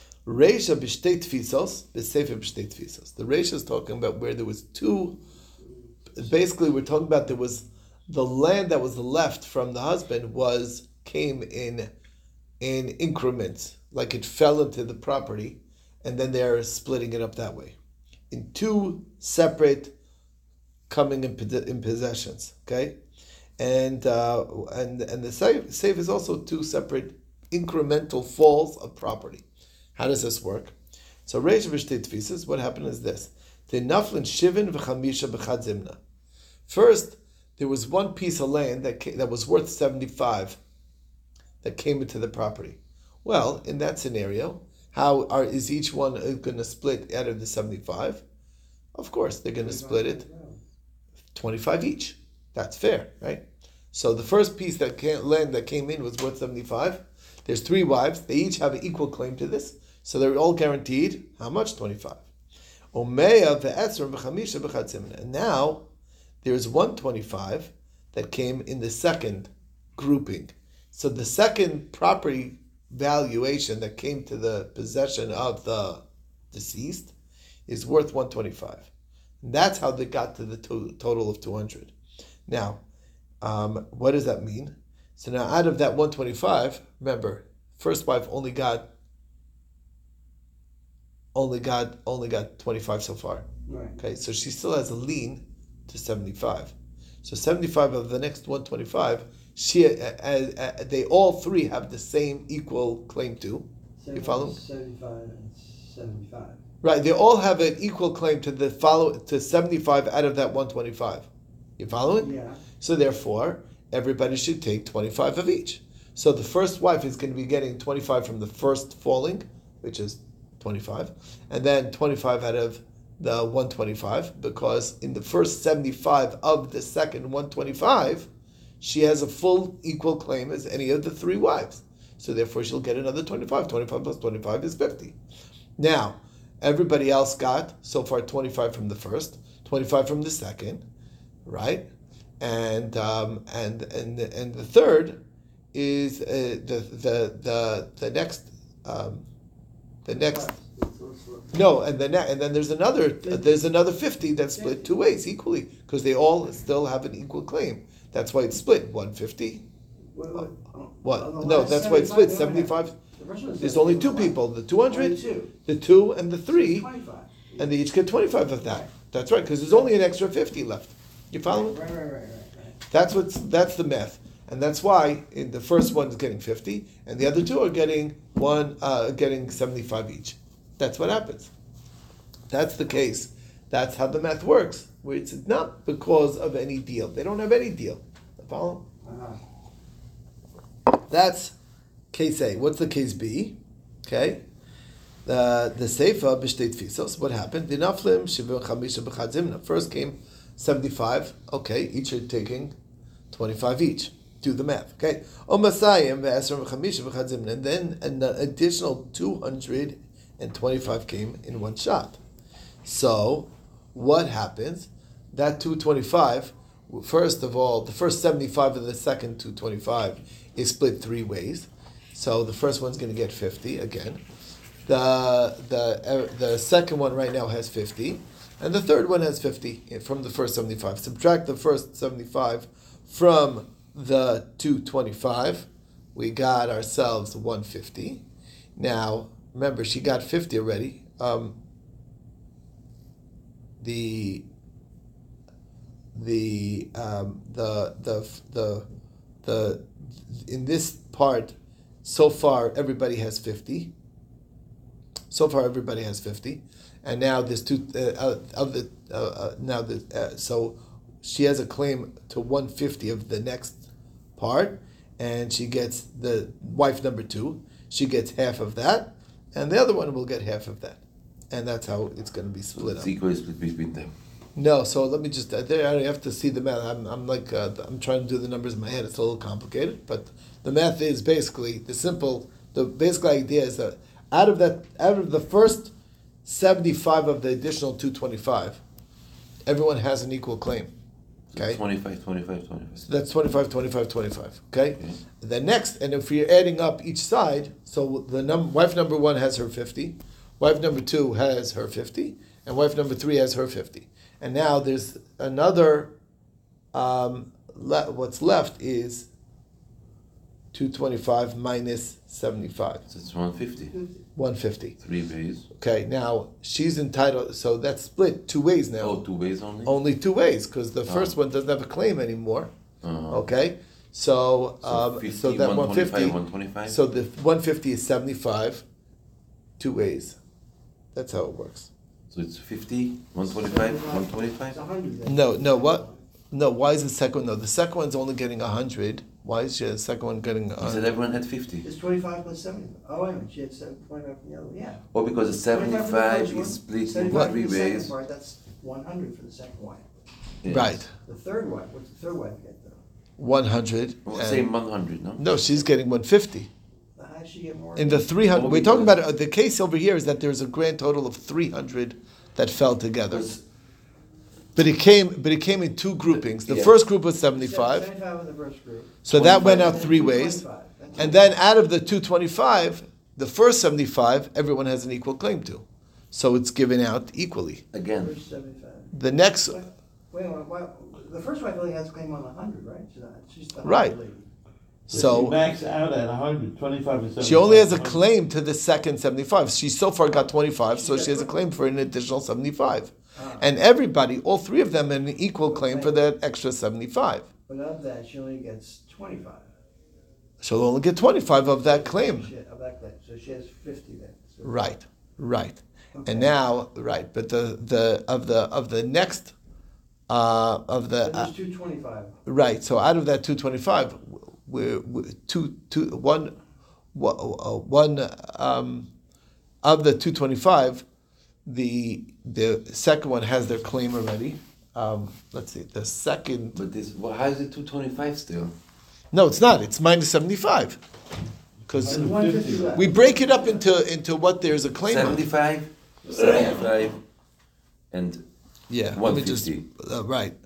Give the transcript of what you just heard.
Reisha b'shtei tfisos, b'sefer b'shtei tfisos. The Reisha is talking about where there was two. Basically, we're talking about there was the land that was left from the husband was came in in increments, like it fell into the property, and then they're splitting it up that way, in two separate coming in, in possessions. Okay, and uh, and and the safe, safe is also two separate incremental falls of property. How does this work? So Reish tfises, what happened is this. The naflin shivin v'chamisha b'chad zimna. First, there was one piece of land that ca- that was worth 75 that came into the property. Well, in that scenario, how are, is each one uh, going to split out of the 75? Of course, they're going to split it 25 each. That's fair, right? So the first piece that came, land that came in was worth 75. There's three wives. They each have an equal claim to this. So they're all guaranteed how much? 25. Omeya ve'esr v'chamisha b'chad. And now there's 125 that came in the second grouping. So the second property valuation that came to the possession of the deceased is worth 125. And that's how they got to the to- total of 200. Now, um, what does that mean? So now out of that 125, remember, first wife only got only got only got 25 so far. Right. Okay, so she still has a lien to 75. So 75 of the next 125, she, uh, uh, uh, they all three have the same equal claim to. You follow? Seventy-five and seventy-five. Right, they all have an equal claim to the follow to seventy five out of that one twenty five. You following? Yeah. So therefore, everybody should take twenty five of each. So the first wife is going to be getting twenty five from the first falling, which is twenty five, and then twenty five out of the one twenty five, because in the first seventy five of the second one twenty five, she has a full equal claim as any of the three wives. So therefore, she'll get another 25. 25 plus 25 is 50. Now, everybody else got so far 25 from the first, 25 from the second, right? And um, and and and the third is uh, the the the the next um, the next no, and then and then there's another there's another 50 that's split two ways equally because they all still have an equal claim. That's why it's split 150. Wait, wait, What? No, that's why it's split 75, 75. the first one is There's only two people, the 200, the two, and the three, and they each get 25 of that. That's right, because there's only an extra 50 left. You follow? Right, right, right, right, right. That's what's that's the math, and that's why in the first one is getting 50, and the other two are getting one uh, getting 75 each. That's what happens. That's the case. That's how the math works. Where it's not because of any deal. They don't have any deal. That's case A. What's the case B? Okay. The the Seifa b'shtei tfisos. What happened? The naflim shivim chamisha b'chad zimna. First came seventy five. Okay, each are taking twenty five each. Do the math. Okay. Omasayim ve'esrim chamisha b'chad. And then an additional two hundred and twenty five came in one shot. So what happens? That two twenty five. First of all, the first seventy five of the second two twenty five is split three ways. So the first one's going to get 50 again. The, the, uh, the second one right now has 50. And the third one has 50 from the first 75. Subtract the first 75 from the 225. We got ourselves 150. Now, remember, she got 50 already. Um, the the um, the the the the in this part so far everybody has 50 so far everybody has 50 and now there's two uh, of the uh, uh, now the uh, so she has a claim to 150 of the next part and she gets the wife number two. She gets half of that and the other one will get half of that and that's how it's going to be split It's up equally split between them. no, so let me just. uh, There, I have to see the math. I'm, I'm like, uh, I'm trying to do the numbers in my head. It's a little complicated, but the math is basically the simple. The basic idea is that out of that, out of the first seventy-five of the additional two twenty-five, everyone has an equal claim. So Okay. 25, 25, 25. So that's 25, 25, 25. Okay? Okay. The next, and if you're adding up each side, so the num- wife number one has her 50, wife number two has her 50, and wife number three has her 50. And now there's another, um, le- what's left is 225 minus 75, So it's 150. 150. Three ways. Okay, now she's entitled, so that's split two ways now. Oh, two ways only? Only two ways, because the first Oh. one doesn't have a claim anymore. Uh-huh. Okay, so So um, 50, so that one 125, fifty. 125? So the one fifty is seventy five, two ways. That's how it works. So it's 50, 125, It's 125? a hundred then. No, no. What? No. Why is the second? No, the second one's only getting hundred. Why is the second one getting? You said everyone had 50. It's twenty-five plus seventy. Oh, wait a minute, she had seven, twenty-five from the other one, yeah. Or because the 25 from the first 75 one, is split in 75 three from the second ways. part, That's one hundred for the second wife. Yes. Right. The third wife, what's the third wife get though? One hundred. Well, same 100, no? No, she's getting one fifty. How does she get more? In the three hundred, Well, we're talking because- about uh, the case over here is that there's a grand total of three hundred that fell together. Because But it came, but it came in two groupings. The Yeah. first group was seventy-five. Seventy-five in the first group. So that went out three ways. 25. And then out of the 225, the first 75, everyone has an equal claim to. So it's given out equally. again, First seventy-five. The next, Wait, wait, a minute, why- the first wife only has a claim on the hundred, right? She's not, she's the Right. hundred lady. she so max out at 100, 25 and she only has a claim to the second 75. She so far got 25, so she has a claim for an additional 75. Ah. And everybody, all three of them, have an equal claim for that extra 75. But of that, she only gets twenty-five. She'll only get 25 of that claim. She- Of that claim, so she has fifty then. So- Right, right. Okay. And now, right, but the, the, of the, of the next, uh, of the, uh, there's two twenty-five. right, so out of that 225, we're, we're two, two, one, one, uh, one, um, of the 225, the, the second one has their claim already. Um, let's see, the second, But this, well, how is it two twenty-five still? no, it's not, it's minus 75. Because There's one fifty left. we break it up into, into what there's a claim on. Seventy-five, seventy-five, and, Yeah, let just, 150. uh, right.